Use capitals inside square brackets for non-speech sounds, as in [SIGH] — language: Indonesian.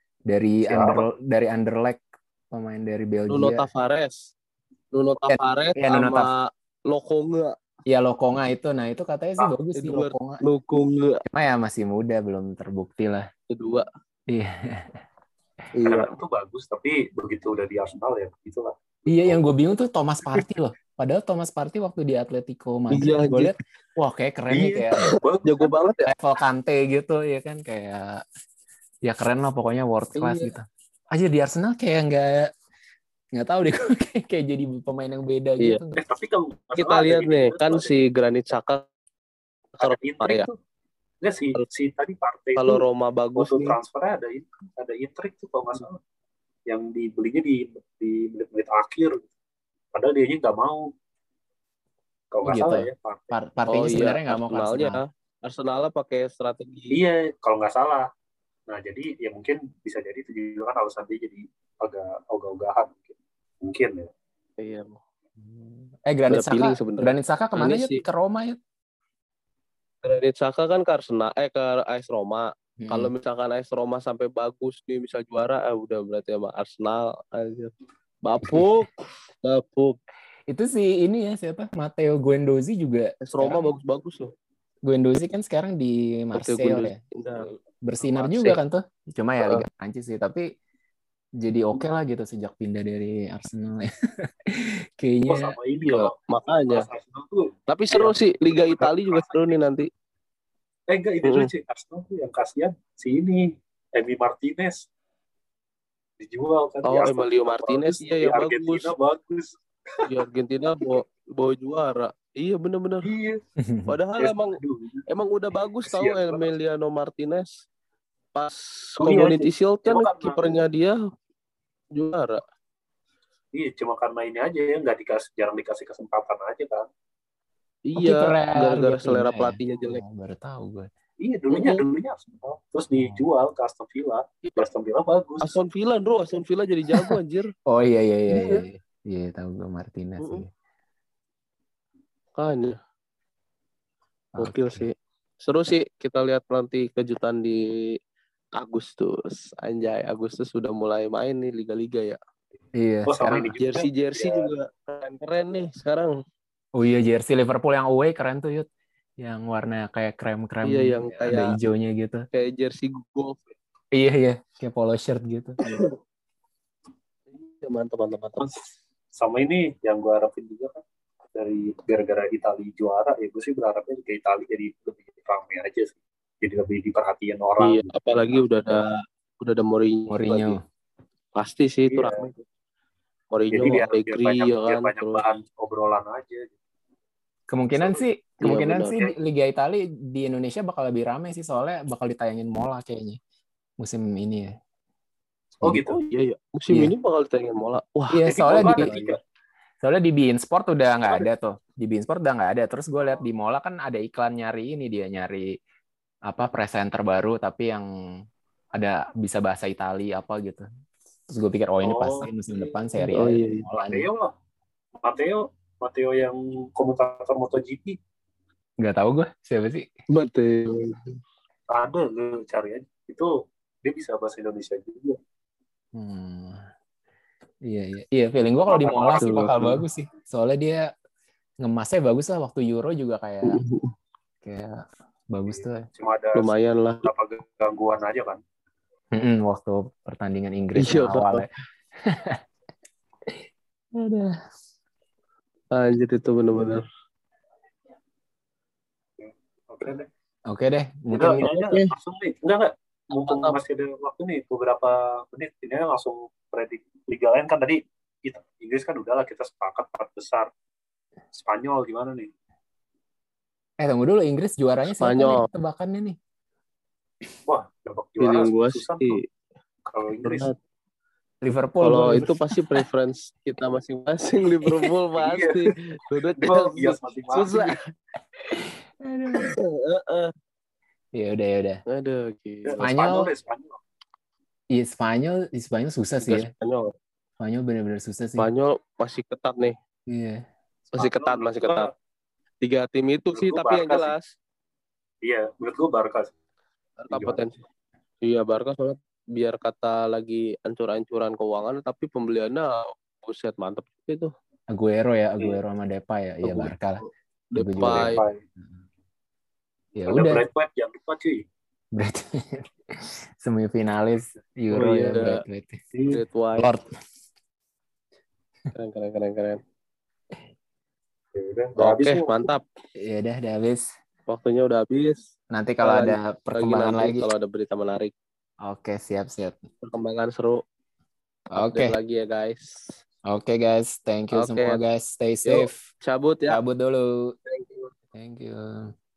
Dari Siapa? under dari Anderlecht pemain dari Belgia. Nuno Tavares. Nuno Tavares iya, Nuno sama Lokonga. Ya Lokonga itu. Nah, itu katanya sih Ah, bagus sih. Lokonga. Lokonga Cuma ya masih muda belum terbukti lah. kedua. Iya. Iya. tuh bagus tapi begitu udah di Arsenal ya begitulah Iya, yang gue bingung tuh Thomas Partey loh. Padahal Thomas Partey waktu di Atletico Madrid Iya, gue lihat wah kayak keren nih Iya. kayak [LAUGHS] Jago banget ya. level Kante gitu ya kan kayak ya keren lah pokoknya world class Iya. gitu. Aja di Arsenal kayak nggak nggak tahu deh [LAUGHS] kayak, kayak jadi pemain yang beda Iya. gitu. eh tapi kalau Kita lihat nih, kan tuh, si Granit ada kalau ya. Enggak sih, si tadi partai Kalau itu Roma bagus nih. transfernya ada ada intrik tuh kalau nggak salah yang dibelinya di di menit-menit akhir padahal dia nggak mau kalau nggak gitu. salah ya Partey. Par- Partainya Oh iya, sebenarnya nggak mau ke Arsenalnya. Arsenal. Arsenalnya pakai strategi. iya kalau nggak salah nah jadi ya mungkin bisa jadi itu juga kan alasan dia jadi agak ogah-ogahan mungkin mungkin ya Iya. Eh Granit Saka. Granit Saka ke mana ya? sih. Ke Roma ya? Granit Xhaka kan ke Arsenal, eh ke AS Roma. Hmm. Kalau misalkan AS Roma sampai bagus nih bisa juara, ah udah berarti sama Arsenal aja. Bapuk, [LAUGHS] bapuk. itu sih ini ya siapa? Matteo Guendouzi juga. Roma bagus-bagus loh. Guendouzi kan sekarang di Marseille ya. Nah, Bersinar Marseille. juga kan tuh. Cuma ya. Liga Prancis sih, tapi jadi oke lah gitu sejak pindah dari Arsenal ya. oh, [LAUGHS] Kayaknya sama ini Iya, kalau makanya. Tapi seru sih Liga Italia juga seru nih nanti. eh enggak ini Mm-mm. lucu Arsenal tuh yang kasihan si ini Emi Martinez dijual kan di Oh, Aston Emilio Martinez, bagus, iya, di yang Argentina bagus Di Argentina bawa, bawa juara. Iya bener-bener. iya Padahal Ya, emang emang udah bagus banget. Emiliano Martinez. Pas Oh, iya, Community Shield kan karena- kipernya dia juara. Iya, cuma karena ini aja ya nggak dikasih jarang dikasih kesempatan aja kan. Iya, kipernya gara-gara selera ya? pelatihnya jelek. Oh, baru tahu gue. Iya, dulunya Mhm. dulunya Arsenal, terus dijual ke Aston Villa. Aston Villa bagus. Aston Villa, bro. Aston Villa jadi jago anjir. [LAUGHS] Oh iya iya iya Iya. iya. Iya, tahu gue Martinez Mm-mm. iya. Kan gokil Oke. sih. Seru sih kita lihat nanti kejutan di Agustus. Anjay, Agustus sudah mulai main nih liga-liga ya. Iya, Oh sekarang ini juga. Jersey jersey ya, juga keren-keren nih sekarang. Oh iya jersey Liverpool yang away keren tuh Yud. Yang warna kayak krem-krem Iya, yang ada kayak- hijaunya gitu. Kayak jersey golf. Iya iya, kayak polo shirt gitu. Ya, mantap mantap mantap. Terus sama ini yang gue harapin juga kan dari gara-gara Italia juara ya gue sih berharapnya juga Italia jadi lebih ramai aja sih jadi lebih diperhatikan orang Iya, apalagi udah ada udah ada Mourinho. lagi. Mourinho. Pasti sih itu Iya. ramai. Mourinho, jadi biar, biar Allegri banyak, ya biar kan. banyak Terus bahan obrolan aja Kemungkinan Seru. sih, kemungkinan benar. sih Liga Italia di Indonesia bakal lebih ramai sih soalnya bakal ditayangin Mola kayaknya musim ini ya. oh gitu Oh iya iya. Musim Iya. ini bakal ditayangin mola. Wah, Iya, soalnya di ada tiga. soalnya di Bein Sport udah nggak ada tuh. Di Bein Sport udah nggak ada. Terus gue lihat di Mola kan ada iklan nyari ini dia nyari apa presenter baru tapi yang ada bisa bahasa Itali apa gitu. Terus gue pikir oh ini Oh, pasti musim depan seri Oh, iya, iya. Mola. Matteo lah Matteo Matteo yang komutator MotoGP Nggak tahu gue siapa sih. betul. ada lu cari aja itu dia bisa bahasa Indonesia juga Hmm. Iya iya. Iya feeling gue kalau di Mola sih bakal bagus sih. Soalnya dia ngemasnya bagus lah waktu Euro juga kayak [LAUGHS] kayak bagus tuh. cuma ada Lumayan lah. beberapa gangguan aja kan Mm-mm, waktu pertandingan Inggris Iya, yang awalnya. [LAUGHS] Aduh. Anjir itu bener-bener. oke deh Oke deh, Mungkin ini aja langsung nih. Enggak enggak. Mumpung masih ada waktu nih beberapa menit ini aja langsung predik liga lain kan tadi kita Inggris kan udahlah kita sepakat empat besar. Spanyol gimana nih? eh tunggu dulu Inggris juaranya siapa Spanyol. nih tebakannya nih? Wah, babak juara Feeling gua susah sih. Kalau Inggris berat. Liverpool. Kalau itu pasti preference kita masing-masing [LAUGHS] Liverpool pasti. Udah bias masing-masing. Susah. Ya udah ya udah. Aduh, gila. Spanyol. Iya Spanyol, di Spanyol susah sih ya. Spanyol. Spanyol benar-benar susah sih. Spanyol masih ketat nih. Iya. Masih ketat, masih ketat. Tiga tim itu sih, tapi yang jelas. Iya, menurut gua Barca sih. Barca potensi. Iya, Barca soalnya biar kata lagi ancur-ancuran keuangan, tapi pembeliannya buset mantep itu. Aguero ya, Aguero sama Depay ya. Iya. Barca lah. Depay. Depay. Ya Ada udah. Brad jangan lupa cuy. [LAUGHS] Semifinalis Euro Oh, iya, ya. Brad Pitt. Lord. Keren, keren, keren, keren. Ya udah, udah habis Oke, nih. mantap. Ya udah, udah habis. Waktunya udah habis. Nanti kalau Lagi- ada perkembangan nanti lagi. Kalau ada berita menarik. Oke, siap siap. Perkembangan seru. Oke. Update lagi ya, guys. Oke guys, thank you Oke. semua guys. Stay safe. Cabut ya. Cabut dulu. Thank you. Thank you.